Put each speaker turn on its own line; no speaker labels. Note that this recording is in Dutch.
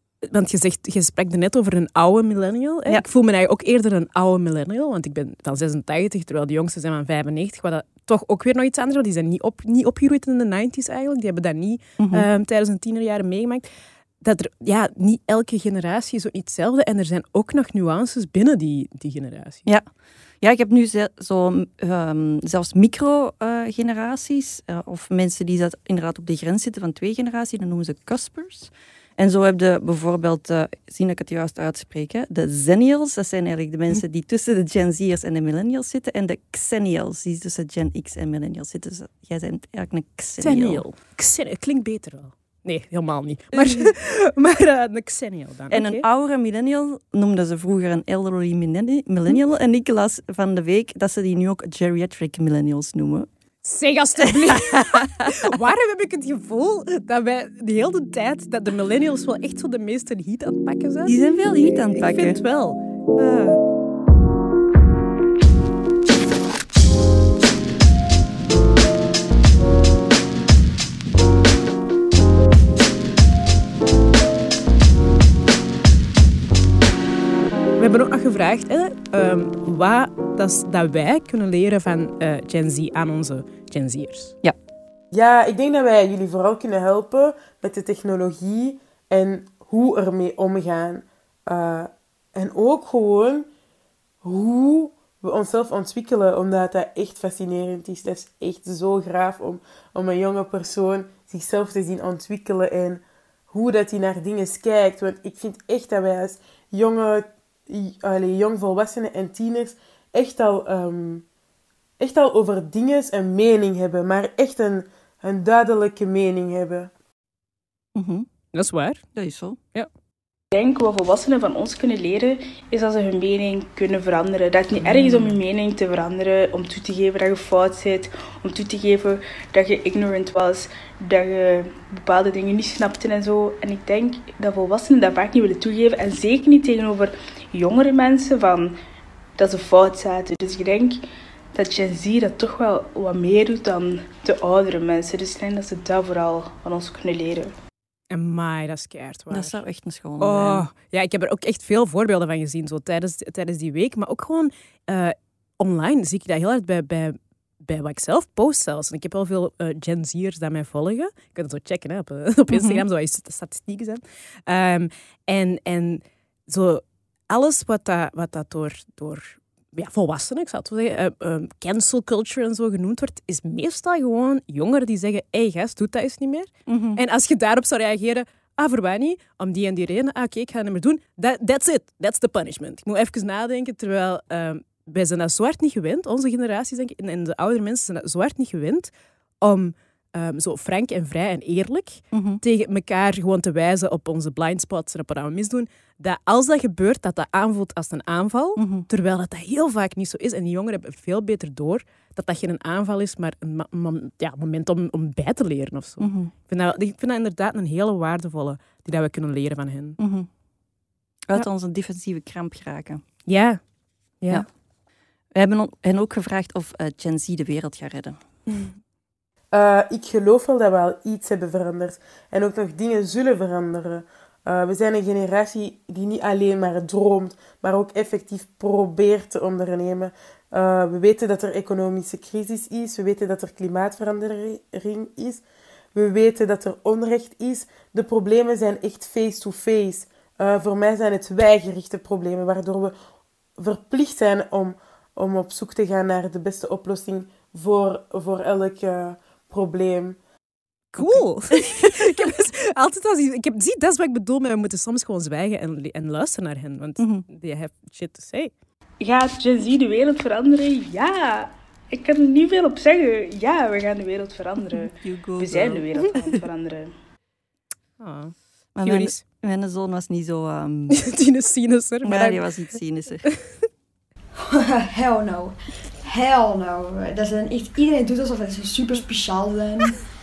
want je, zegt, je sprak er net over een oude millennial. Hè?
Ja.
Ik voel me eigenlijk ook eerder een oude millennial, want ik ben van 86, terwijl de jongsten zijn van 95, wat dat toch ook weer nog iets anders is. Die zijn niet, op, niet opgegroeid in de 90s eigenlijk. Die hebben dat niet
Mhm.
ehm, tijdens hun tienerjaren meegemaakt. Dat er, ja, niet elke generatie is ook niet hetzelfde. En er zijn ook nog nuances binnen die, die generatie.
Ja. Ja, ik heb nu zo, ehm, zelfs micro-generaties, eh, of mensen die dat inderdaad op de grens zitten van twee generaties, dat noemen ze cuspers. En zo heb je bijvoorbeeld, eh zien dat ik het juist uitspreek, hè, de Zennials, dat zijn eigenlijk de mensen die tussen de Gen Z'ers en de Millennials zitten, en de Xennials, die tussen Gen X en Millennials zitten. Dus jij bent eigenlijk een Xennial.
Xennial. Klinkt beter wel. Nee, helemaal niet. Maar, maar eh, een Xennial dan.
En een oudere millennial noemden ze vroeger een elderly millenni- millennial. En ik las van de week dat ze die nu ook geriatric millennials noemen.
Zeg alstublieft. Waarom heb ik het gevoel dat wij de hele tijd dat de millennials wel echt zo de meeste heat aan het pakken zijn?
Die zijn veel heat aan het
Ik
pakken.
vind het wel. Ah. Gevraagd hè, ehm, wat dat, wij kunnen leren van eh, Gen Z aan onze Gen Z'ers.
Ja, ik denk dat wij jullie vooral kunnen helpen met de technologie en hoe ermee omgaan. Eh, en ook gewoon hoe we onszelf ontwikkelen, omdat dat echt fascinerend is. Dat is echt zo graaf om, om een jonge persoon zichzelf te zien ontwikkelen en hoe dat hij naar dingen kijkt. Want ik vind echt dat wij als jonge, allee, jongvolwassenen en tieners echt al, ehm, echt al over dingen een mening hebben, maar echt een, een duidelijke mening hebben.
Mhm,
Dat is waar.
Dat is zo.
Ik denk wat volwassenen van ons kunnen leren, is dat ze hun mening kunnen veranderen. Dat het niet erg is om je mening te veranderen, om toe te geven dat je fout zit, om toe te geven dat je ignorant was, dat je bepaalde dingen niet snapte en zo. En ik denk dat volwassenen dat vaak niet willen toegeven en zeker niet tegenover jongere mensen van dat ze fout zaten. Dus ik denk dat Gen Z dat toch wel wat meer doet dan de oudere mensen. Dus ik denk dat ze dat vooral van ons kunnen leren.
Amai, dat is keihard waar.
Dat zou echt een schone
Oh,
zijn.
ja, ik heb er ook echt veel voorbeelden van gezien zo, tijdens, tijdens die week. Maar ook gewoon eh, online zie ik dat heel hard bij, bij, bij wat ik zelf post zelfs. En ik heb wel veel eh, Gen Z'ers dat mij volgen. Je kunt het zo checken hè, op, eh, op Instagram, zo is de statistieken zijn. Ehm, en, en zo alles wat dat, wat dat door, door ja, volwassenen, ik zou het zo zeggen, eh, eh, cancel culture en zo genoemd wordt, is meestal gewoon jongeren die zeggen, hé hey, gast, doe dat eens niet meer.
Mhm.
En als je daarop zou reageren, ah, voor mij niet, om die en die reden, ah, oké, ik ga het niet meer doen, that, that's it, that's the punishment. Ik moet even nadenken, terwijl ehm, wij zijn dat zo hard niet gewend, onze generaties denk ik, en, de oudere mensen zijn dat zo hard niet gewend, om ehm, zo frank en vrij en eerlijk
Mhm.
tegen elkaar gewoon te wijzen op onze blind spots en op wat we misdoen, dat als dat gebeurt, dat dat aanvoelt als een aanval,
Mhm.
terwijl dat, dat heel vaak niet zo is. En die jongeren hebben veel beter door dat dat geen aanval is, maar een ma- mom- ja, moment om, om bij te leren of zo.
Mhm.
Ik vind, dat, ik vind dat inderdaad een hele waardevolle die dat we kunnen leren van hen.
Uit onze defensieve kramp geraken.
Ja. Ja.
Ja. We hebben hen ook gevraagd of eh, Gen Z de wereld gaat redden.
Eh, ik geloof wel dat we al iets hebben veranderd. En ook nog dingen zullen veranderen. Eh, we zijn een generatie die niet alleen maar droomt, maar ook effectief probeert te ondernemen. Eh, we weten dat er economische crisis is. We weten dat er klimaatverandering is. We weten dat er onrecht is. De problemen zijn echt face-to-face. Voor mij zijn het wijgerichte problemen, waardoor we verplicht zijn om, om op zoek te gaan naar de beste oplossing voor, voor elk eh, probleem.
Cool. ik heb dus altijd als ik heb, zie, dat is wat ik bedoel met we moeten soms gewoon zwijgen en, en luisteren naar hen, want
Mhm.
they have shit to say.
Gaat Gen Z de wereld veranderen? Ja. Ik kan er niet veel op zeggen. Ja, we gaan de wereld veranderen.
You go,
We zijn de wereld aan het veranderen.
Ah.
Maar mijn, zoon was niet zo... ehm
Tine cynischer. Maar
maar
dan-
die was iets cynischer.
Hell no. Hell no. Dat een, echt, iedereen doet alsof ze super speciaal zijn.